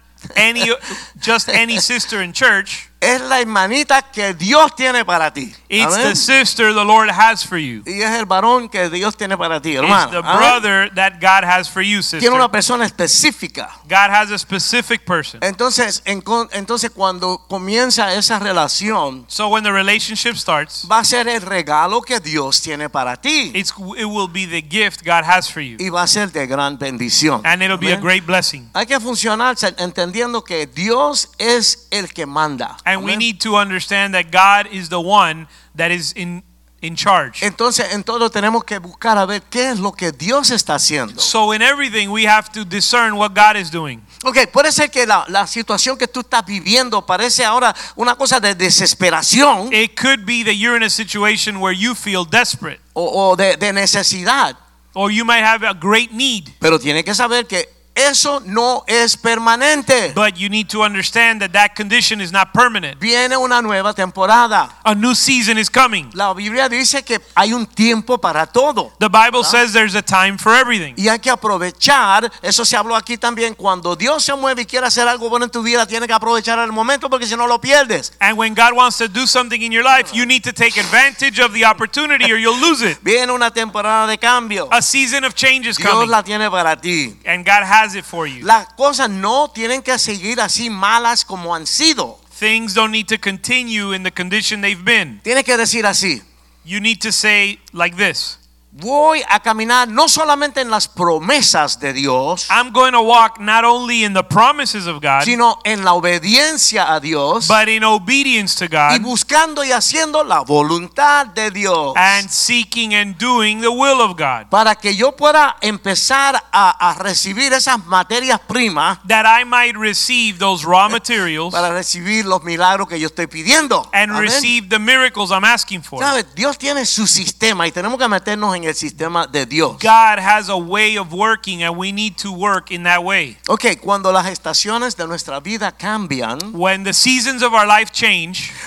any just any sister in church. es la hermanita que Dios tiene para ti. It's Amén. the sister the Lord has for you. Y es el varón que Dios tiene para ti, It's hermano. the Amén. brother that God has for you, sister. Tiene una persona específica. God has a specific person. Entonces, en con- entonces cuando comienza esa relación, So when the relationship starts, va a ser el regalo que Dios tiene para ti it's it will be the gift God has for you. y va a ser de gran bendición. And it'll be a Amén. great blessing. Hay que funcionar se- entendiendo que Dios es el que manda. And we Amén. need to understand that God is the one that is in in charge. Entonces, en todo tenemos que buscar a ver qué es lo que Dios está haciendo. So in everything we have to discern what God is doing. Ok, puede ser que la, la situación que tú estás viviendo parece ahora una cosa de desesperación It could be that you're in a situation where you feel desperate o, o de, de necesidad, or you might have a great need, pero tienes que saber que eso no es permanente. but you need to understand that that condition is not permanent. Viene una nueva temporada. A new season is coming. La Biblia dice que hay un tiempo para todo. The Bible says there's a time for everything. Y hay que aprovechar, eso se habló aquí también, cuando Dios se mueve y quiere hacer algo bueno en tu vida, tienes que aprovechar el momento porque si no lo pierdes. And when God wants to do something in your life, you need to take advantage of the opportunity or you'll lose it. Viene una temporada de cambio. A season of change is Dios coming la tiene para ti. and God has it for you. Las cosas no tienen que seguir así malas como han sido. Things don't need to continue in the condition they've been. Tienes que decir así, You need to say like this. voy a caminar no solamente en las promesas de Dios, I'm going to walk not only in the promises of God, sino en la obediencia a Dios but in obedience to y God buscando y haciendo la voluntad de Dios. and seeking and doing the will of God. para que yo pueda empezar a, a recibir esas materias primas That I might receive those raw materials para recibir los milagros que yo estoy pidiendo. and Amén. receive the miracles I'm asking for. ¿Sabes? Dios tiene su sistema y tenemos que meternos en el sistema de Dios. God has a way of working, and we need to work in that way. Ok, cuando las estaciones de nuestra vida cambian, When the seasons of our life change,